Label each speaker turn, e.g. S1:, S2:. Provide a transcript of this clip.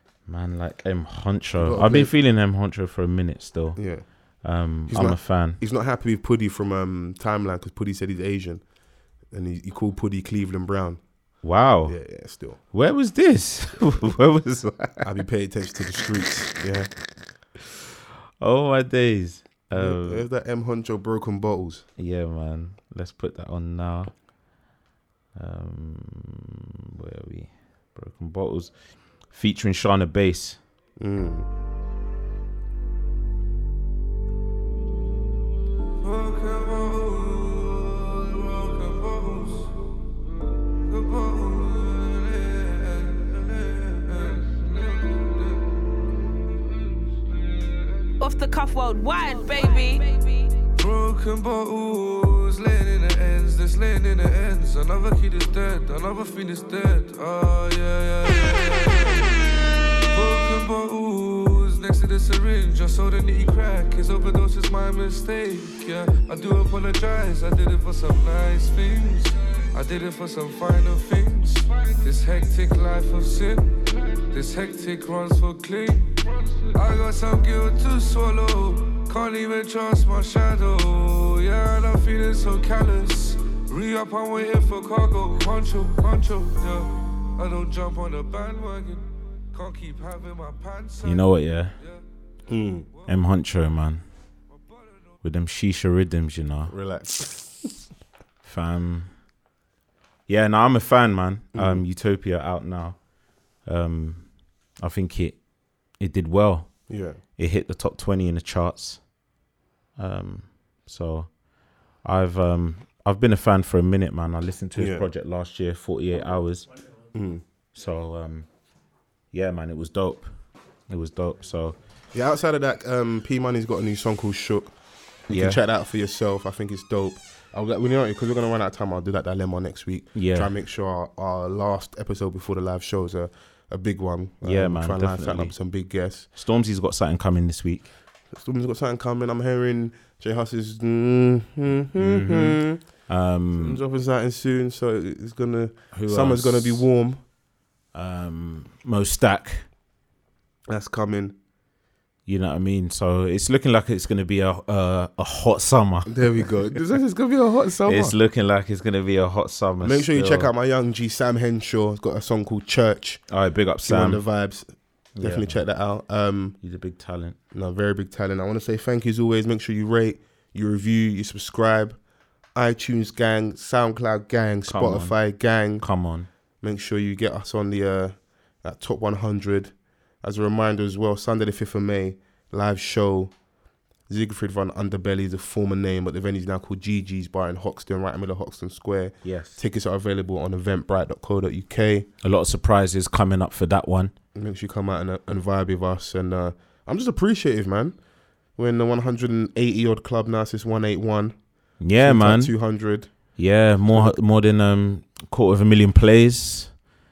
S1: Man, like M Honcho.
S2: gotta
S1: I've been
S2: play-
S1: feeling M Honcho for a minute still.
S2: Yeah,
S1: Um,
S2: He's
S1: I'm
S2: not-
S1: a fan.
S2: he's not happy with Puddy from um, Timeline because Puddy said he's Asian, and he, he called Puddy Cleveland Brown.
S1: Wow,
S2: Yeah, yeah. Still,
S1: where was this? where was
S2: I be paying attention to the streets. Yeah,
S1: Oh my days.
S2: Where-
S1: Um,
S2: where's that M Honcho broken bottles?
S1: yeah, man. Let's put that on now. Um, where are we? Broken bottles, featuring Shauna Bass.
S3: Welcome home, welcome
S4: the cuff worldwide, baby.
S5: Broken bottles, laying in the ends, that's laying in the ends. Another kid is dead, another fiend is dead. Oh, yeah, yeah, yeah. yeah. Broken bottles, next to the syringe, I sold a nitty crack. His overdose is my mistake, yeah. I do apologize, I did it for some nice things. I did it for some final things. This hectic life of sin, this hectic runs for clean. I got some guilt to swallow. Can't even trust my shadow. Yeah, and I'm feeling so callous. Re up, I'm waiting for cargo. Poncho, poncho, yeah. I don't jump on the bandwagon. Can't keep having my pants.
S1: You know what, yeah? M Huncho, man. With them shisha rhythms, you know.
S2: Relax.
S1: Fam. Yeah, no, I'm a fan, man. Um, Utopia out now. Um, I think it it did well.
S2: Yeah.
S1: It hit the top twenty in the charts. Um, so I've um I've been a fan for a minute, man. I listened to his
S2: Yeah. Mm.
S1: project last year, Forty Eight Hours. So um, yeah, man, it was dope. It was dope. So
S2: Yeah, outside of that, um, P Money's got a new song called Shook. You
S1: Yeah.
S2: can check that out for yourself. I think it's dope. I'll let, we know because we're gonna run out of time. I'll do that dilemma next week.
S1: Yeah.
S2: Try and make sure our, our last episode before the live show is a, a big one. Um,
S1: Yeah, man,
S2: Try and line- line
S1: definitely.
S2: up some big guests.
S1: Stormzy's got something coming this week.
S2: Storm's got something coming. I'm hearing Jay Huss's mm, mm, mm, mm.
S1: Um,
S2: dropping something soon, so it's gonna
S1: Who
S2: summer's
S1: else?
S2: gonna be warm.
S1: um, Mo Stack.
S2: That's coming.
S1: You know what I mean? So it's looking like it's gonna be a a, a hot summer.
S2: There we go. this is gonna be a hot summer.
S1: It's looking like it's gonna be a hot summer.
S2: Make sure you
S1: still.
S2: check out my young G Sam Henshaw. He's got a song called Church.
S1: All right, big up
S2: If you want
S1: Sam.
S2: the vibes, definitely
S1: Yeah.
S2: check that out. Um,
S1: He's a big talent.
S2: no, very big talent. I want to say thank you as always. Make sure you rate, you review, you subscribe. iTunes gang, SoundCloud gang,
S1: Come on.
S2: Spotify gang.
S1: Come on.
S2: Make sure you get us on the uh, that top 100. As a reminder as well, Sunday the 5th of May, live show. Siegfried von Underbelly is a former name, but the venue's now called GG's Bar in Hoxton, right in the middle of Hoxton Square.
S1: Yes.
S2: Tickets are available on eventbrite.co.uk.
S1: A lot of surprises coming up for that one.
S2: make sure you come out and, and vibe with us. And uh, I'm just appreciative, man. We're in the 180 odd club now since 181.
S1: Yeah,
S2: Since, like,
S1: man.
S2: 200.
S1: Yeah, more more than um quarter of a million plays.